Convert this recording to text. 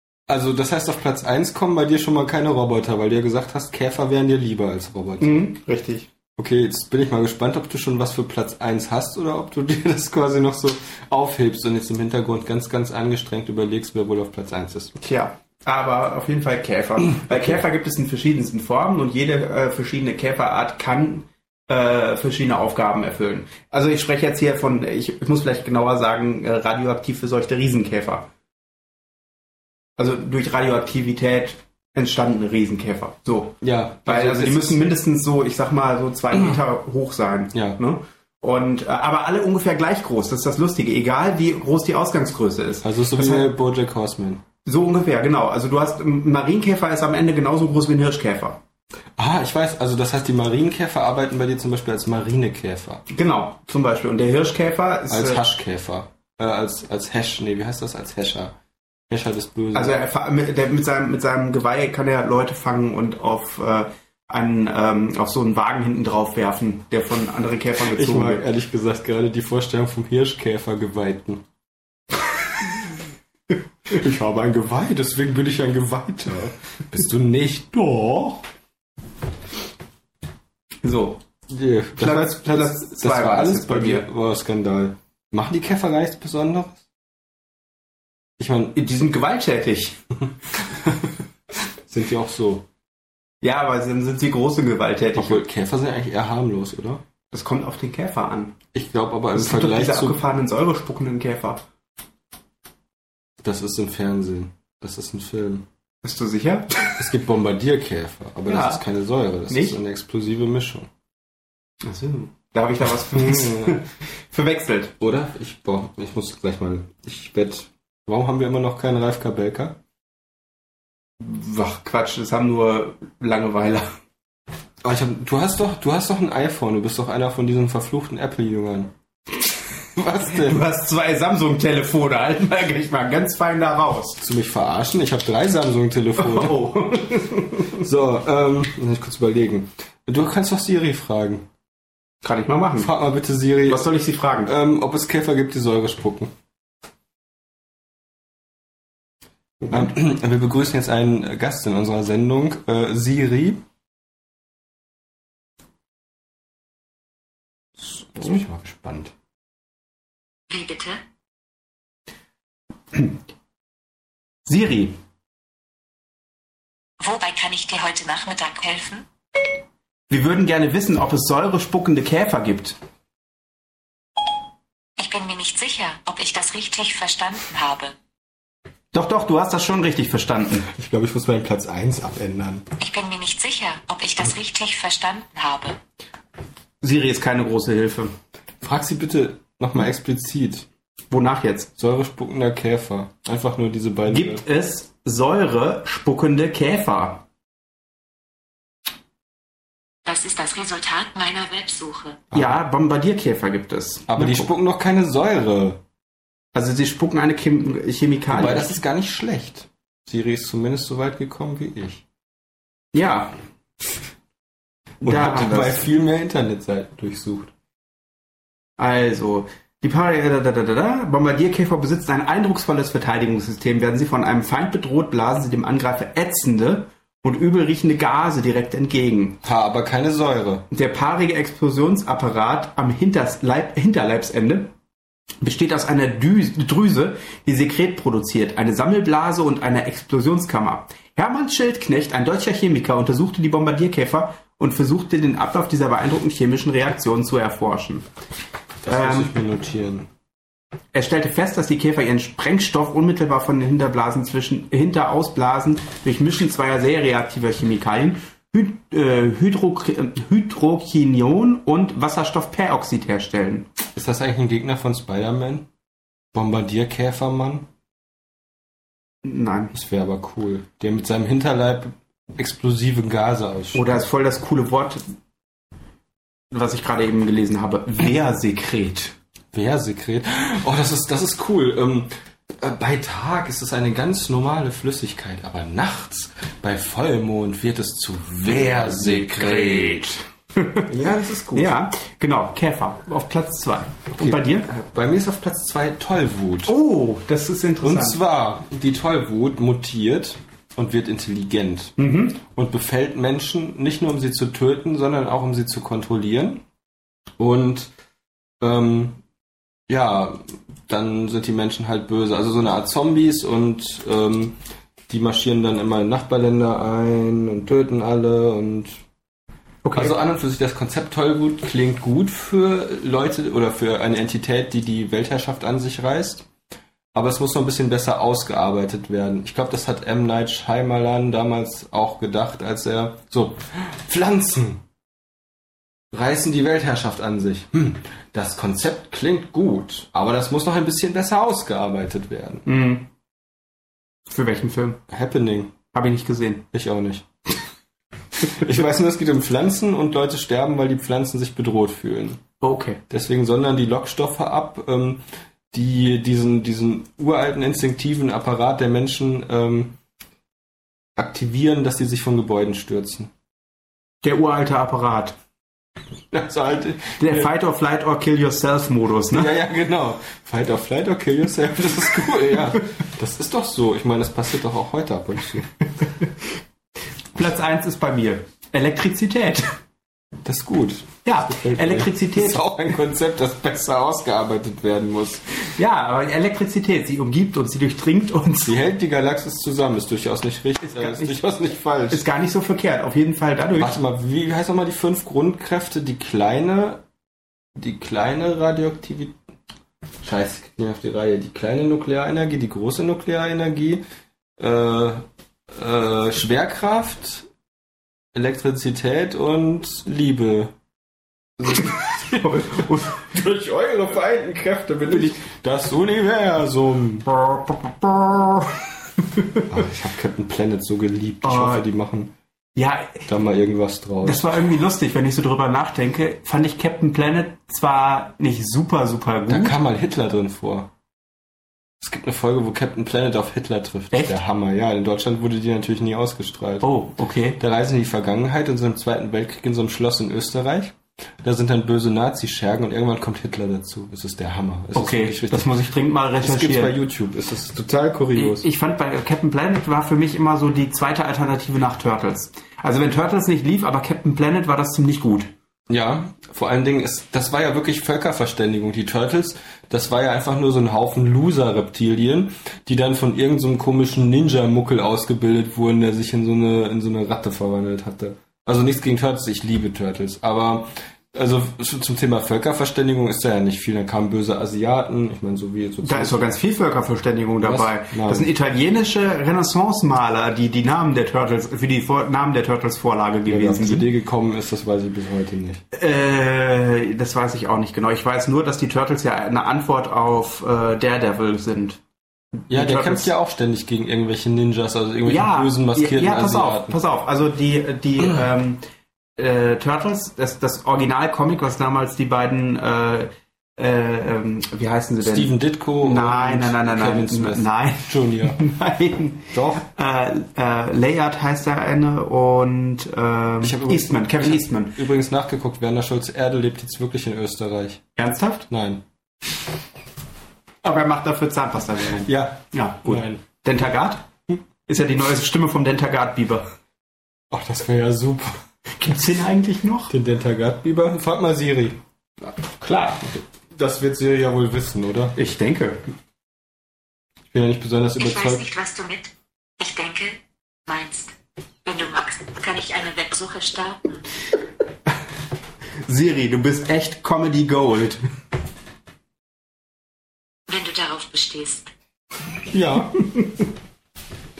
Also, das heißt, auf Platz eins kommen bei dir schon mal keine Roboter, weil du ja gesagt hast, Käfer wären dir lieber als Roboter. Mhm, richtig. Okay, jetzt bin ich mal gespannt, ob du schon was für Platz eins hast oder ob du dir das quasi noch so aufhebst und jetzt im Hintergrund ganz, ganz angestrengt überlegst, wer wohl auf Platz eins ist. Tja. Aber auf jeden Fall Käfer. Mhm. Bei Käfer gibt es in verschiedensten Formen und jede äh, verschiedene Käferart kann äh, verschiedene Aufgaben erfüllen. Also ich spreche jetzt hier von, ich, ich muss vielleicht genauer sagen, äh, radioaktiv verseuchte Riesenkäfer. Also durch Radioaktivität entstandene Riesenkäfer. So. Ja, Weil also die es- Mhm. müssen mindestens so, ich sag mal, so zwei Meter hoch sein. Ja. Ne? Und äh, aber alle ungefähr gleich groß, das ist das Lustige, egal wie groß die Ausgangsgröße ist. Also so Das wie bei heißt- Bojack Horseman. So ungefähr, genau. Also du hast ein Marienkäfer ist am Ende genauso groß wie ein Hirschkäfer. Ah, ich weiß. Also das heißt, die Marienkäfer arbeiten bei dir zum Beispiel als Marinekäfer, Genau, zum Beispiel. Und der Hirschkäfer ist als äh, Haschkäfer, äh, als als Hesch. Nee, wie heißt das? Als Hescher. Hescher des Bösen. also er, fa- mit, der, mit seinem mit seinem Geweih kann er Leute fangen und auf äh, einen ähm, auf so einen Wagen hinten drauf werfen, der von anderen Käfern ich gezogen mag wird. ehrlich gesagt gerade die Vorstellung vom Hirschkäfer geweihten. ich habe ein Geweih, deswegen bin ich ein Geweihter. Bist du nicht? Doch. So, Nee, Platz- das, war- Platz das, zwei das war war's alles jetzt bei bei mir. mir. War ein Skandal. Machen die Käfer gar nichts Besonderes? Ich meine, die sind gewalttätig. sind die auch so? Ja, aber dann sind sie große gewalttätig. Obwohl, Käfer sind eigentlich eher harmlos, oder? Das kommt auf den Käfer an. Ich glaube aber im Das sind doch Vergleich diese zu... abgefahrenen säurespuckenden Käfer. Das ist im Fernsehen. Das ist ein Film. Bist du sicher? Es gibt Bombardierkäfer, aber Ja. das ist keine Säure. Das Nicht? ist eine explosive Mischung. Achso. Da habe ich da was verwechselt. verwechselt. oder? Ich, boah, ich muss gleich mal... Ich wett... Warum haben wir immer noch keinen Ralf Kabelka? Ach Quatsch, das haben nur Langeweile. Ah, ich hab, du hast doch, du hast doch ein iPhone. Du bist doch einer von diesen verfluchten Apple-Jüngern. Was denn? Du hast zwei Samsung-Telefone, halt mal gleich mal ganz fein da raus. Willst du mich verarschen? Ich habe drei Samsung-Telefone. Oh. So, ähm, muss ich kurz überlegen. Du kannst doch Siri fragen. Kann ich mal machen. Frag mal bitte Siri, Was soll ich sie fragen? ähm, ob es Käfer gibt, die Säure spucken. Ähm, wir begrüßen jetzt einen Gast in unserer Sendung, äh, Siri. Jetzt bin ich mal gespannt. Wie bitte? Siri. Wobei kann ich dir heute Nachmittag helfen? Wir würden gerne wissen, ob es säurespuckende Käfer gibt. Ich bin mir nicht sicher, ob ich das richtig verstanden habe. Doch, doch, du hast das schon richtig verstanden. Ich glaube, ich muss meinen Platz 1 abändern. Ich bin mir nicht sicher, ob ich das richtig verstanden habe. Siri ist keine große Hilfe. Frag sie bitte nochmal explizit. Wonach jetzt? Säurespuckender Käfer. Einfach nur diese beiden. Gibt es säurespuckende Käfer? Das ist das Resultat meiner Websuche. Ja, Bombardierkäfer gibt es. Ah. Aber die spucken doch keine Säure. Also sie spucken eine Chem Chemikalie. Wobei, das ist gar nicht schlecht. Siri ist zumindest so weit gekommen wie ich. ja. Und Da hat haben dabei wir's. viel mehr Internetseiten durchsucht. Also, die Par da, da, da, da, da. Bombardierkäfer besitzen ein eindrucksvolles Verteidigungssystem. Werden sie von einem Feind bedroht, blasen sie dem Angreifer ätzende und übelriechende Gase direkt entgegen. Ha, aber keine Säure. Der paarige Explosionsapparat am Hinters Leib Hinterleibsende besteht aus einer Dü Drüse, die Sekret produziert, eine Sammelblase und einer Explosionskammer. Hermann Schildknecht, ein deutscher Chemiker, untersuchte die Bombardierkäfer und versuchte den Ablauf dieser beeindruckenden chemischen Reaktion zu erforschen. Das Ähm. muss ich mir notieren. Er stellte fest, dass die Käfer ihren Sprengstoff unmittelbar von den Hinterblasen zwischen Hinterausblasen durch Mischen zweier sehr reaktiver Chemikalien, Hy äh, Hydro äh, Hydrochinion und Wasserstoffperoxid herstellen. Ist das eigentlich ein Gegner von Spider-Man? Bombardierkäfermann? Nein. Das wäre aber cool. Der mit seinem Hinterleib explosive Gase ausspuckt. Oder ist voll das coole Wort. was ich gerade eben gelesen habe. Wehrsekret. Wehrsekret. Oh, das ist, das ist cool. Ähm, äh, bei Tag ist es eine ganz normale Flüssigkeit, aber nachts bei Vollmond wird es zu Wehrsekret. Ja, das ist gut. Ja, genau. Käfer. Auf Platz zwei. Und bei dir? Bei mir ist auf Platz zwei Tollwut. Oh, das ist Und interessant. zwar, die Tollwut mutiert und wird intelligent und befällt Menschen nicht nur, um sie zu töten, sondern auch, um sie zu kontrollieren. Und ähm, ja, dann sind die Menschen halt böse. Also so eine Art Zombies und ähm, die marschieren dann immer in Nachbarländer ein und töten alle und okay. also an und für sich das Konzept Tollwut klingt gut für Leute oder für eine Entität, die die Weltherrschaft an sich reißt. Aber es muss noch ein bisschen besser ausgearbeitet werden. Ich glaube, das hat M. Night Shyamalan damals auch gedacht, als er so Pflanzen reißen die Weltherrschaft an sich. Hm, das Konzept klingt gut, aber das muss noch ein bisschen besser ausgearbeitet werden. Mhm. Für welchen Film? Happening, Habe ich nicht gesehen. ich auch nicht. Ich weiß nur, es geht um Pflanzen und Leute sterben, weil die Pflanzen sich bedroht fühlen. Okay. Deswegen sondern die Lockstoffe ab, ähm, die diesen, diesen uralten instinktiven Apparat der Menschen ähm, aktivieren, dass sie sich von Gebäuden stürzen. Der uralte Apparat. Also halt, Der Fight or Flight or Kill Yourself Modus, ne? ja, ja, genau. Fight or flight or kill yourself, das ist cool, ja. Das ist doch so. Ich meine, das passiert doch auch heute ab und zu. Platz eins ist bei mir. Elektrizität. Das ist gut. Ja, mir. Das Elektrizität. ist auch ein Konzept, das besser ausgearbeitet werden muss. Ja, aber Elektrizität, sie umgibt uns, sie durchdringt uns. Die hält die Galaxis zusammen, ist durchaus nicht richtig, äh, ist nicht- durchaus nicht falsch. Ist gar nicht so verkehrt. Auf jeden Fall dadurch. Warte mal, wie heißt nochmal die fünf Grundkräfte? Die kleine, die kleine Radioaktivität. Scheiße, ich krieg nicht auf die Reihe. Die kleine Nuklearenergie, die große Nuklearenergie, äh, äh, Schwerkraft, Elektrizität und Liebe. Und- Durch eure feinden Kräfte bin ich das Universum. Oh, ich habe Captain Planet so geliebt. Ich Oh. hoffe, die machen ja, da mal irgendwas draus. das war irgendwie lustig, wenn ich so drüber nachdenke. Fand ich Captain Planet zwar nicht super, super Da gut. kam mal Hitler drin vor. Es gibt eine Folge, wo Captain Planet auf Hitler trifft. Echt? Der Hammer, ja. In Deutschland wurde die natürlich nie ausgestrahlt. Oh, okay. Da reisen die Vergangenheit in so einem Zweiten Weltkrieg in so einem Schloss in Österreich. Da sind dann böse Nazischergen und irgendwann kommt Hitler dazu. Es ist der Hammer. Es Okay, ist wirklich das richtig. muss ich dringend mal Das gibt's bei recherchieren. YouTube. Es ist total kurios. Ich, ich fand bei Captain Planet war für mich immer so die zweite Alternative nach Turtles. Also wenn Turtles nicht lief, aber Captain Planet war das ziemlich gut. Ja, vor allen Dingen ist, das war ja wirklich Völkerverständigung. Die Turtles, das war ja einfach nur so ein Haufen Loser-Reptilien, die dann von irgendeinem so einem komischen Ninja-Muckel ausgebildet wurden, der sich in so eine, in so eine Ratte verwandelt hatte. Also nichts gegen Turtles, ich liebe Turtles, aber, also schon zum Thema Völkerverständigung ist da ja nicht viel. Dann kamen böse Asiaten, ich meine, so wie so Da ist doch ganz viel Völkerverständigung dabei. Nein. Das sind italienische Renaissance-Maler, die die Namen der Turtles, für die Vor Namen der Turtles Vorlage wer auf gewesen ne? die sind. Idee gekommen ist, das weiß ich bis heute nicht. Äh, das weiß ich auch nicht genau. Ich weiß nur, dass die Turtles ja eine Antwort auf äh, Daredevil sind. Ja, der Turtles- kämpft ja auch ständig gegen irgendwelche Ninjas, also irgendwelche bösen, maskierten ja, ja, pass auf, Asiaten. pass auf. Also die, die ähm, äh, Turtles, das, das Original-Comic, was damals die beiden, äh, äh, ähm, wie heißen sie denn? Steven Ditko Nein, nein, nein, nein, Kevin nein, Smith nein, Junior. nein. Doch. Äh, äh, Layard heißt der eine und ähm, Ich hab übrigens- Eastman, Kevin ich hab Eastman. Übrigens nachgeguckt, Werner Schulze Erde lebt jetzt wirklich in Österreich. Ernsthaft? Nein. Aber er macht dafür Zahnpasta-Werbung. Ja. Ja, gut. Nein. Dentagard? Ist ja die neue Stimme vom Dentagard-Biber. Ach, das wäre ja super. Gibt's den eigentlich noch? Den Dentagard-Biber? Frag mal Siri. Klar. Das wird Siri ja wohl wissen, oder? Ich denke. Ich bin ja nicht besonders Ich weiß überzeugt. nicht, was du mit. Ich denke, meinst. Wenn du magst, kann ich eine Websuche starten. Siri, du bist echt Comedy Gold. Wenn du darauf bestehst. Ja.